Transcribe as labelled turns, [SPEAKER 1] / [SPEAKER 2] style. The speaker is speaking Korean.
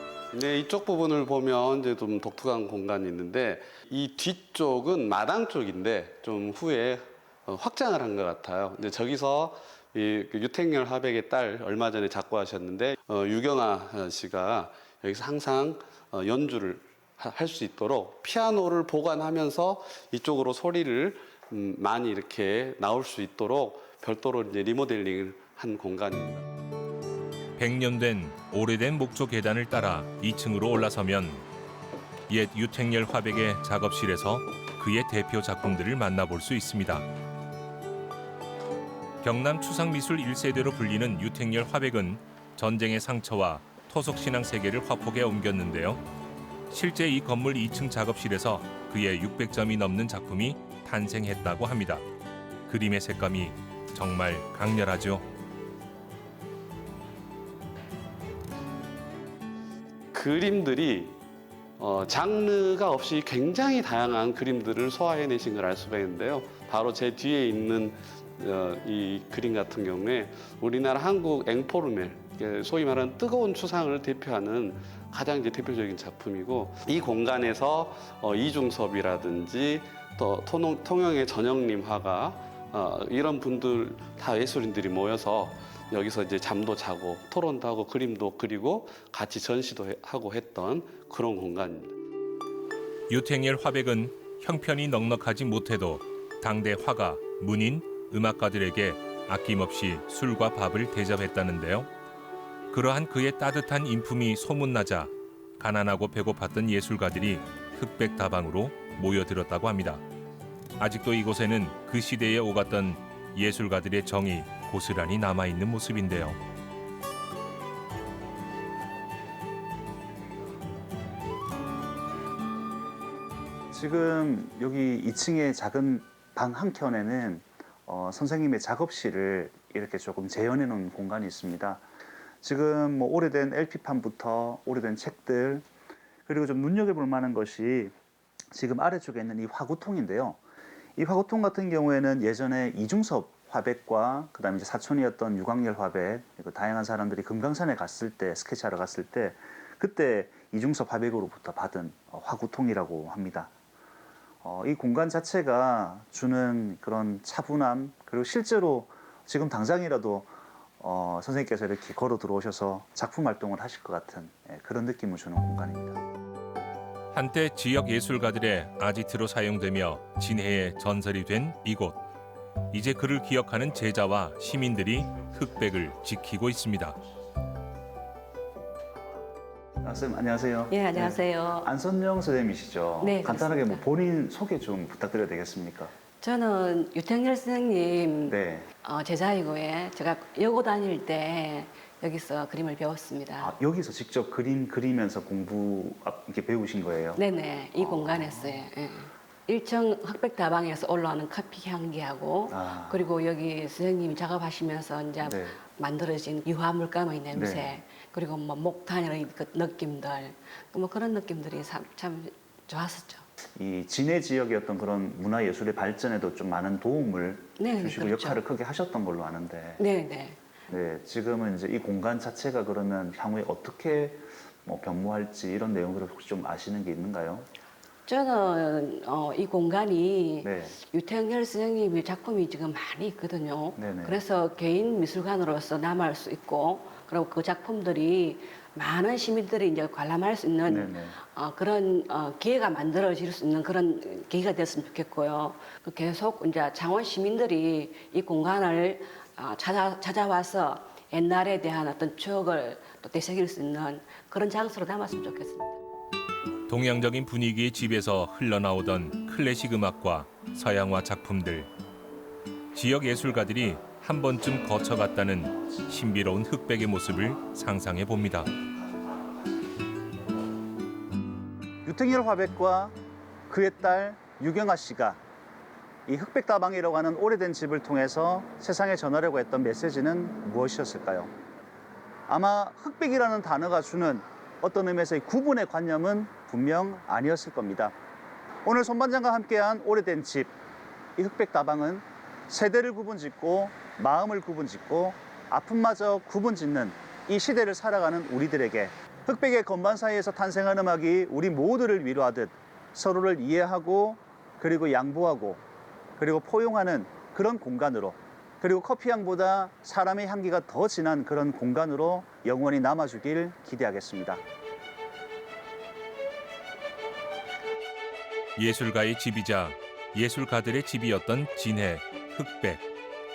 [SPEAKER 1] 네, 이쪽 부분을 보면 이제 좀 독특한 공간이 있는데 이 뒤쪽은 마당 쪽인데 좀 후에 어, 확장을 한 것 같아요. 근데 저기서 이 유택열 화백의 딸 얼마 전에 작고하셨는데 어, 유경아 씨가 여기서 항상 어, 연주를 할 수 있도록 피아노를 보관하면서 이쪽으로 소리를 음, 많이 이렇게 나올 수 있도록 별도로 이제 리모델링을 한 공간입니다.
[SPEAKER 2] 100년 된 오래된 목조 계단을 따라 2층으로 올라서면 옛 유택열 화백의 작업실에서 그의 대표 작품들을 만나볼 수 있습니다. 경남 추상미술 1세대로 불리는 유택열 화백은 전쟁의 상처와 토속 신앙 세계를 화폭에 옮겼는데요. 실제 이 건물 2층 작업실에서 그의 600점이 넘는 작품이 탄생했다고 합니다. 그림의 색감이 정말 강렬하죠.
[SPEAKER 1] 그림들이 어, 장르가 없이 굉장히 다양한 그림들을 소화해내신 걸 알 수가 있는데요. 바로 제 뒤에 있는 어, 이 그림 같은 경우에 우리나라 한국 앵포르멜, 소위 말하는 뜨거운 추상을 대표하는 가장 대표적인 작품이고 이 공간에서 어, 이중섭이라든지 또 통영, 통영의 전영림 화가 어, 이런 분들 다 예술인들이 모여서 여기서 이제 잠도 자고 토론도 하고 그림도 그리고 같이 전시도 해- 하고 했던 그런 공간입니다.
[SPEAKER 2] 유택열 화백은 형편이 넉넉하지 못해도 당대 화가, 문인, 음악가들에게 아낌없이 술과 밥을 대접했다는데요. 그러한 그의 따뜻한 인품이 소문나자 가난하고 배고팠던 예술가들이 흑백 다방으로 모여들었다고 합니다. 아직도 이곳에는 그 시대에 오갔던 예술가들의 정이 고스란히 남아 있는 모습인데요.
[SPEAKER 3] 지금 여기 2층의 작은 방 한켠에는 어, 선생님의 작업실을 이렇게 조금 재현해 놓은 공간이 있습니다. 지금 뭐 오래된 LP판부터 오래된 책들 그리고 좀 눈여겨볼 만한 것이 지금 아래쪽에 있는 이 화구통인데요. 이 화구통 같은 경우에는 예전에 이중섭 화백과 그다음에 이제 사촌이었던 유광열 화백 그리고 다양한 사람들이 금강산에 갔을 때 스케치하러 갔을 때 그때 이중섭 화백으로부터 받은 어, 화구통이라고 합니다. 어, 이 공간 자체가 주는 그런 차분함 그리고 실제로 지금 당장이라도 어, 선생님께서 이렇게 걸어 들어오셔서 작품 활동을 하실 것 같은 예, 그런 느낌을 주는 공간입니다.
[SPEAKER 2] 한때 지역 예술가들의 아지트로 사용되며 진해의 전설이 된 이곳. 이제 그를 기억하는 제자와 시민들이 흑백을 지키고 있습니다.
[SPEAKER 3] 아, 선생님 안녕하세요.
[SPEAKER 4] 예, 안녕하세요.
[SPEAKER 3] 네. 안선영 선생님이시죠?
[SPEAKER 4] 네,
[SPEAKER 3] 간단하게 뭐
[SPEAKER 4] 그렇습니다.
[SPEAKER 3] 본인 소개 좀 부탁드려도 되겠습니까?
[SPEAKER 4] 저는 유택열 선생님
[SPEAKER 3] 네.
[SPEAKER 4] 어, 제자이고요. 제가 여고 다닐 때 여기서 그림을 배웠습니다.
[SPEAKER 3] 아, 여기서 직접 그림 그리면서 공부 아, 이렇게 배우신 거예요?
[SPEAKER 4] 네네, 이 공간에서요. 예. 1층 흑백 다방에서 올라오는 커피 향기하고
[SPEAKER 3] 아.
[SPEAKER 4] 그리고 여기 선생님이 작업하시면서 이제
[SPEAKER 3] 네.
[SPEAKER 4] 만들어진 유화 물감의 냄새
[SPEAKER 3] 네.
[SPEAKER 4] 그리고 뭐 목탄의 그 느낌들 뭐 그런 느낌들이 참, 참 좋았었죠.
[SPEAKER 3] 이 진해 지역의 어떤 그런 문화 예술의 발전에도 좀 많은 도움을
[SPEAKER 4] 네,
[SPEAKER 3] 주시고
[SPEAKER 4] 그렇죠.
[SPEAKER 3] 역할을 크게 하셨던 걸로 아는데
[SPEAKER 4] 네 네.
[SPEAKER 3] 네, 지금은 이제 이 공간 자체가 그러면 향후에 어떻게 뭐 변모할지 이런 내용들을 혹시 좀 아시는 게 있는가요?
[SPEAKER 4] 저는 어, 이 공간이
[SPEAKER 3] 네.
[SPEAKER 4] 유태열 선생님의 작품이 지금 많이 있거든요.
[SPEAKER 3] 네네.
[SPEAKER 4] 그래서 개인 미술관으로서 남을 수 있고 그리고 그 작품들이 많은 시민들이 이제 관람할 수 있는
[SPEAKER 3] 네네.
[SPEAKER 4] 어, 그런 어, 기회가 만들어질 수 있는 그런 계기가 됐으면 좋겠고요. 그 계속 이제 창원 시민들이 이 공간을 어, 찾아 찾아와서 옛날에 대한 어떤 추억을 또 되새길 수 있는 그런 장소로 남았으면 좋겠습니다.
[SPEAKER 2] 동양적인 분위기의 집에서 흘러나오던 클래식 음악과 서양화 작품들. 지역 예술가들이 한 번쯤 거쳐갔다는 신비로운 흑백의 모습을 상상해 봅니다.
[SPEAKER 3] 유택열 화백과 그의 딸 유경아 씨가 이 흑백 다방이라고 하는 오래된 집을 통해서 세상에 전하려고 했던 메시지는 무엇이었을까요? 아마 흑백이라는 단어가 주는 어떤 의미에서의 구분의 관념은 분명 아니었을 겁니다. 오늘 손반장과 함께한 오래된 집, 이 흑백 다방은 세대를 구분짓고 마음을 구분짓고 아픔마저 구분짓는 이 시대를 살아가는 우리들에게 흑백의 건반 사이에서 탄생한 음악이 우리 모두를 위로하듯 서로를 이해하고 그리고 양보하고 그리고 포용하는 그런 공간으로 그리고 커피향보다 사람의 향기가 더 진한 그런 공간으로 영원히 남아주길 기대하겠습니다.
[SPEAKER 2] 예술가의 집이자 예술가들의 집이었던 진해 흑백.